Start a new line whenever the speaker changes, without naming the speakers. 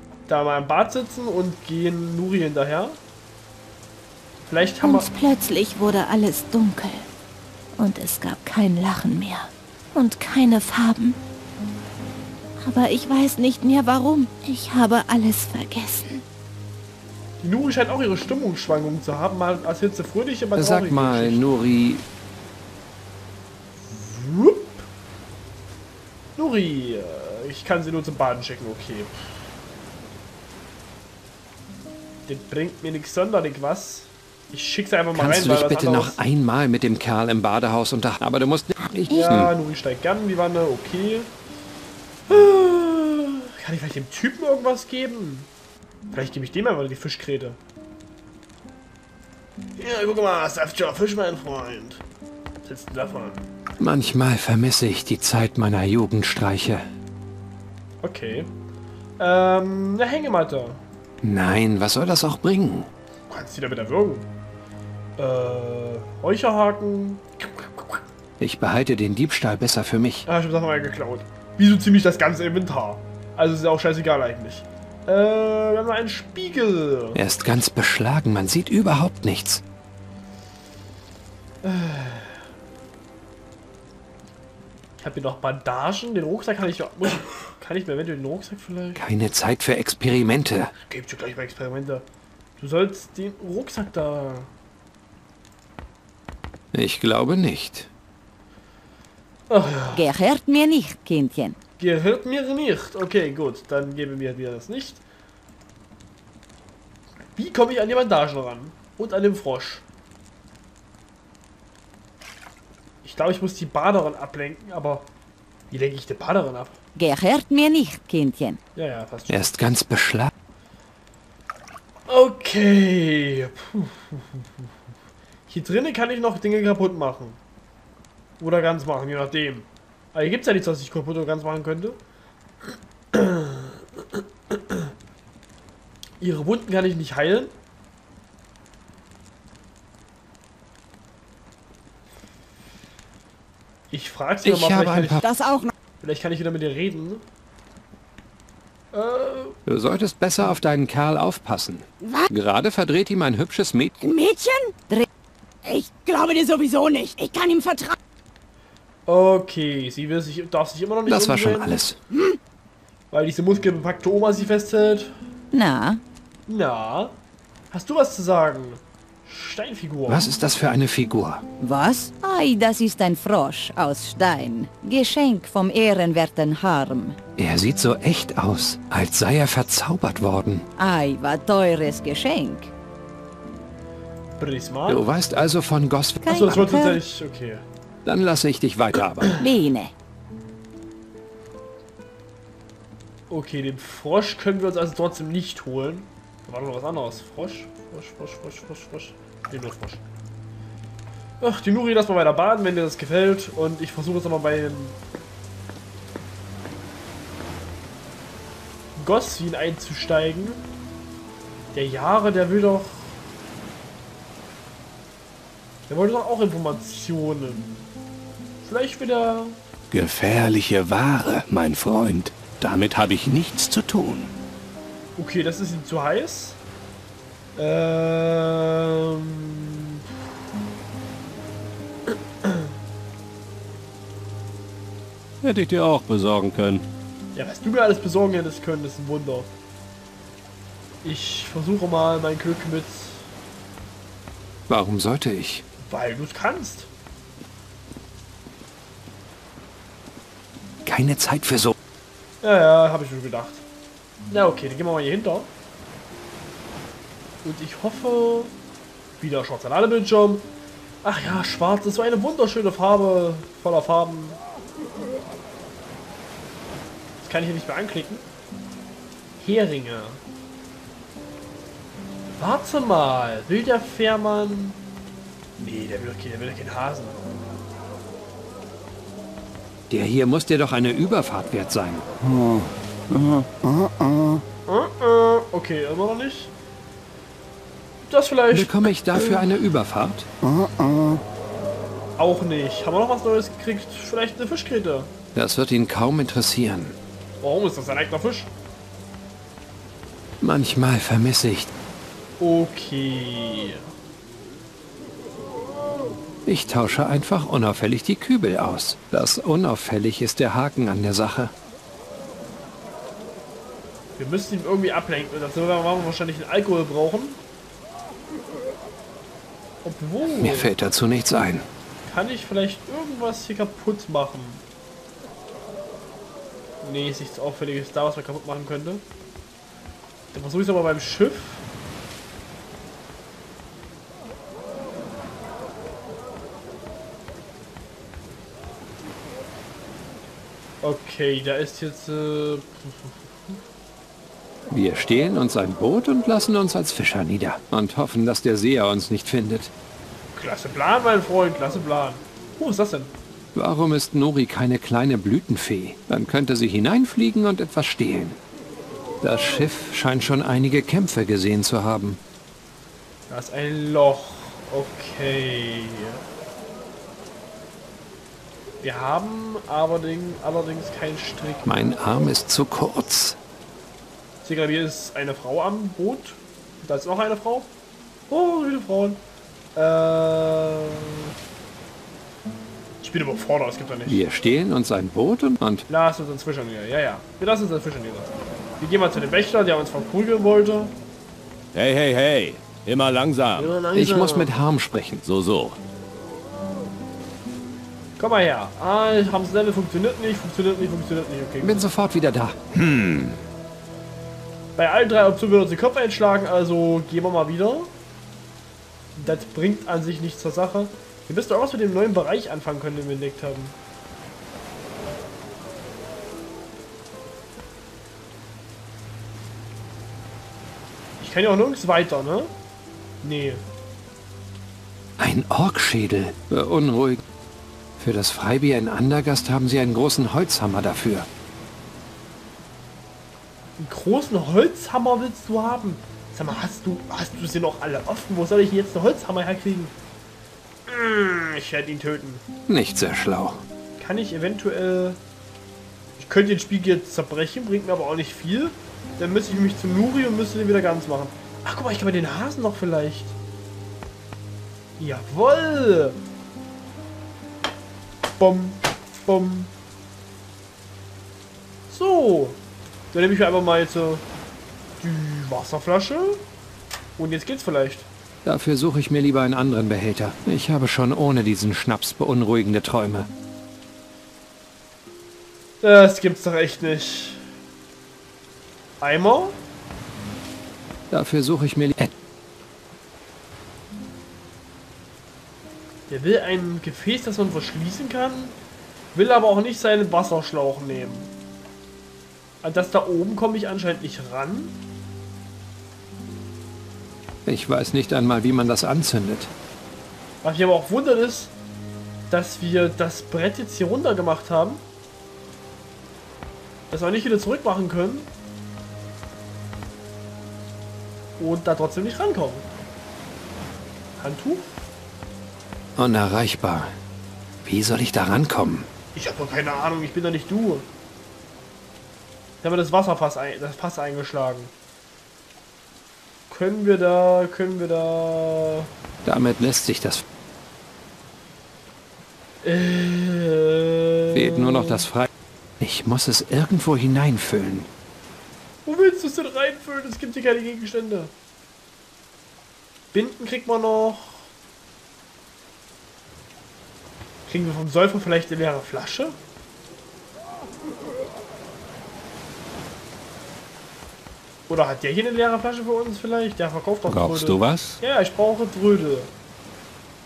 da mal im Bad sitzen und gehen Nuri hinterher. Vielleicht haben wir...
Und plötzlich wurde alles dunkel. Und es gab kein Lachen mehr. Und keine Farben. Aber ich weiß nicht mehr warum. Ich habe alles vergessen.
Die Nuri scheint auch ihre Stimmungsschwankungen zu haben. Mal als jetzt eine fröhliche, mal
Sag mal. Nuri,
Nuri, ich kann sie nur zum Baden schicken, okay. Das bringt mir nichts sonderlich was. Ich schick sie einfach mal
kannst
rein,
du dich bitte noch einmal mit dem Kerl im Badehaus unter... Aber du musst nicht...
Ja, Nuri steigt gern in die Wanne, okay. Kann ich vielleicht dem Typen irgendwas geben? Vielleicht gebe ich dem einfach die Fischkrete. Ja, guck mal, Saftiger Fisch, mein Freund. Was hältst du davon?
Manchmal vermisse ich die Zeit meiner Jugendstreiche.
Okay. Ähm, eine Hängematte.
Nein, was soll das auch bringen?
Du kannst die damit erwürgen. Äh, Räucherhaken.
Ich behalte den Diebstahl besser für mich.
Ah, ich hab das mal geklaut. Wie so ziemlich das ganze Inventar. Also ist ja auch scheißegal eigentlich. Äh, wir haben einen Spiegel.
Er ist ganz beschlagen, man sieht überhaupt nichts.
Ich habe hier noch Bandagen. Den Rucksack kann ich... Muss kann ich mir eventuell den Rucksack vielleicht...
Keine Zeit für Experimente.
Gebt dir gleich mal Experimente. Du sollst den Rucksack da...
Ich glaube nicht.
Gehört mir nicht, Kindchen.
Gehört mir nicht. Okay, gut. Dann gebe mir wieder das nicht. Wie komme ich an die Bandagen ran? Und an den Frosch? Ich glaube, ich muss die Baderin ablenken, aber... Wie lenke ich die Baderin ab?
Gehört mir nicht, Kindchen.
Ja, ja, passt schon.
Er ist ganz beschlagen.
Okay. Puh. Hier drinnen kann ich noch Dinge kaputt machen. Oder ganz machen, je nachdem. Aber hier gibt es ja nichts, was ich kaputt oder ganz machen könnte. Ihre Wunden kann ich nicht heilen. Ich frage sie
Ich habe
vielleicht, kann ich-.
Das auch noch.
vielleicht kann ich wieder mit ihr reden. Äh,
Du solltest besser auf deinen Kerl aufpassen.
Was?
Gerade verdreht ihm ein hübsches Mädchen.
Ein Mädchen? Ich glaube dir sowieso nicht. Ich kann ihm vertrauen.
Okay, sie will sich, darf sich immer noch nicht
Das war schon alles.
Weil diese muskelbepackte Oma sie festhält.
Na,
Na, hast du was zu sagen? Steinfigur.
Was ist das für eine Figur?
was? Ei, das ist ein Frosch aus Stein. Geschenk vom ehrenwerten Harm.
Er sieht so echt aus, als sei er verzaubert worden.
Ei, was teures Geschenk.
Prisma?
Du weißt also von Gos...
Achso, das war tatsächlich. Okay.
Dann lasse ich dich weiterarbeiten.
Bene.
Okay, den Frosch können wir uns also trotzdem nicht holen. War noch was anderes. Frosch, Frosch, Frosch, Frosch, Frosch, Frosch. Nee, nur Frosch. Ach, die Nuri lass mal weiter baden, wenn dir das gefällt. Und ich versuche jetzt nochmal bei dem Goswin einzusteigen. Der Jahre, der will doch... Der wollte doch auch Informationen. Vielleicht wieder...
Gefährliche Ware, mein Freund. Damit habe ich nichts zu tun.
Okay, das ist ihm zu heiß. Ähm...
Hätte ich dir auch besorgen können.
Ja, was du mir alles besorgen hättest können, ist ein Wunder. Ich versuche mal mein Glück mit...
Warum sollte ich?
Weil du es kannst.
Keine Zeit für so.
Ja, ja, habe ich schon gedacht. Na okay, dann gehen wir mal hier hinter. Und ich hoffe... Wieder schwarzer Ladebildschirm. Ach ja, schwarz ist so eine wunderschöne Farbe. Voller Farben. Das kann ich hier nicht mehr anklicken. Heringe. Warte mal. Will der Fährmann... Nee, der will doch keinen, der will doch keinen Hasen.
Der hier muss dir doch eine Überfahrt wert sein.
Äh, okay, immer noch nicht. Das vielleicht
Bekomme ich dafür eine Überfahrt?
auch nicht. Haben wir noch was Neues gekriegt? Vielleicht eine Fischkrete.
Das wird ihn kaum interessieren.
Warum ist das ein eigener Fisch?
Manchmal vermisse ich.
Okay.
Ich tausche einfach unauffällig die Kübel aus. Das unauffällig ist der Haken an der Sache.
Wir müssen ihn irgendwie ablenken. Und dazu werden wir wahrscheinlich einen Alkohol brauchen. Obwohl,
Mir fällt dazu nichts ein.
kann ich vielleicht irgendwas hier kaputt machen? Nee, ist nichts Auffälliges da, was man kaputt machen könnte. Dann versuche ich es aber beim Schiff. Okay, da ist jetzt... Äh,
Wir stehlen uns ein Boot und lassen uns als Fischer nieder. Und hoffen, dass der Seher uns nicht findet.
klasse Plan, mein Freund, klasse Plan. Wo ist das denn?
Warum ist Nori keine kleine Blütenfee? Dann könnte sie hineinfliegen und etwas stehlen. Das Schiff scheint schon einige Kämpfe gesehen zu haben.
Da ist ein Loch. Okay. Wir haben allerdings, allerdings keinen Strick.
Mein Arm ist zu kurz.
Ich sehe gerade, hier ist eine Frau am Boot. Da ist noch eine Frau. Oh, wie viele Frauen. Äh, ich bin überfordert, es gibt da nicht.
Wir stehlen uns ein Boot und, und
Lass uns uns Fischern nieder. Ja, ja. Wir lassen uns uns Fischern nieder. Wir gehen mal zu dem Wächter, der uns verprügeln wollte.
Hey, hey, hey. Immer langsam.
ich muss mit Harm sprechen.
So, so.
Komm mal her. Ah, Hams Level funktioniert nicht, funktioniert nicht, funktioniert nicht. Okay.
Bin sofort wieder da.
Bei allen drei Optionen wird uns die Köpfe einschlagen, also gehen wir mal wieder. Das bringt an sich nichts zur Sache. Wir müssten auch was mit dem neuen Bereich anfangen können, den wir entdeckt haben. Ich kann ja auch nirgends weiter, ne? Nee.
Ein Orkschädel. Beunruhigend. Für das Freibier in Andergast haben sie einen großen Holzhammer dafür.
Einen großen Holzhammer willst du haben? Sag mal, hast du, hast du sie noch alle offen? Wo soll ich jetzt einen Holzhammer herkriegen? Mm, Ich werde ihn töten.
Nicht sehr schlau.
Kann ich eventuell... Ich könnte den Spiegel jetzt zerbrechen, bringt mir aber auch nicht viel. Dann müsste ich mich zu Nuri und müsste den wieder ganz machen. Ach, guck mal, ich kann mir den Hasen noch vielleicht. Jawoll! Bom, bom. So. Dann nehme ich mir einfach mal jetzt so die Wasserflasche. Und jetzt geht's vielleicht.
Dafür suche ich mir lieber einen anderen Behälter. Ich habe schon ohne diesen Schnaps beunruhigende Träume.
Das gibt's doch echt nicht. Eimer?
Dafür suche ich mir... Äh,
Der will ein Gefäß, das man verschließen kann, will aber auch nicht seinen Wasserschlauch nehmen. An das da oben komme ich anscheinend nicht ran.
Ich weiß nicht einmal, wie man das anzündet.
Was mich aber auch wundert ist, dass wir das Brett jetzt hier runter gemacht haben. Dass wir nicht wieder zurück machen können. Und da trotzdem nicht rankommen. Handtuch?
Unerreichbar. Wie soll ich da rankommen?
Ich habe doch keine Ahnung, ich bin doch nicht du. Da haben wir das Wasserfass ein, das Fass eingeschlagen. Können wir da, können wir da...
Damit lässt sich das...
Äh,
Fehlt nur noch das Frei... Ich muss es irgendwo hineinfüllen.
Wo willst du es denn reinfüllen? Es gibt hier keine Gegenstände. Binden kriegt man noch. Kriegen wir vom Säufer vielleicht eine leere Flasche? Oder hat der hier eine leere Flasche für uns vielleicht? Der verkauft doch
Brauchst
Trödel.
du was?
Ja, ich brauche Trödel.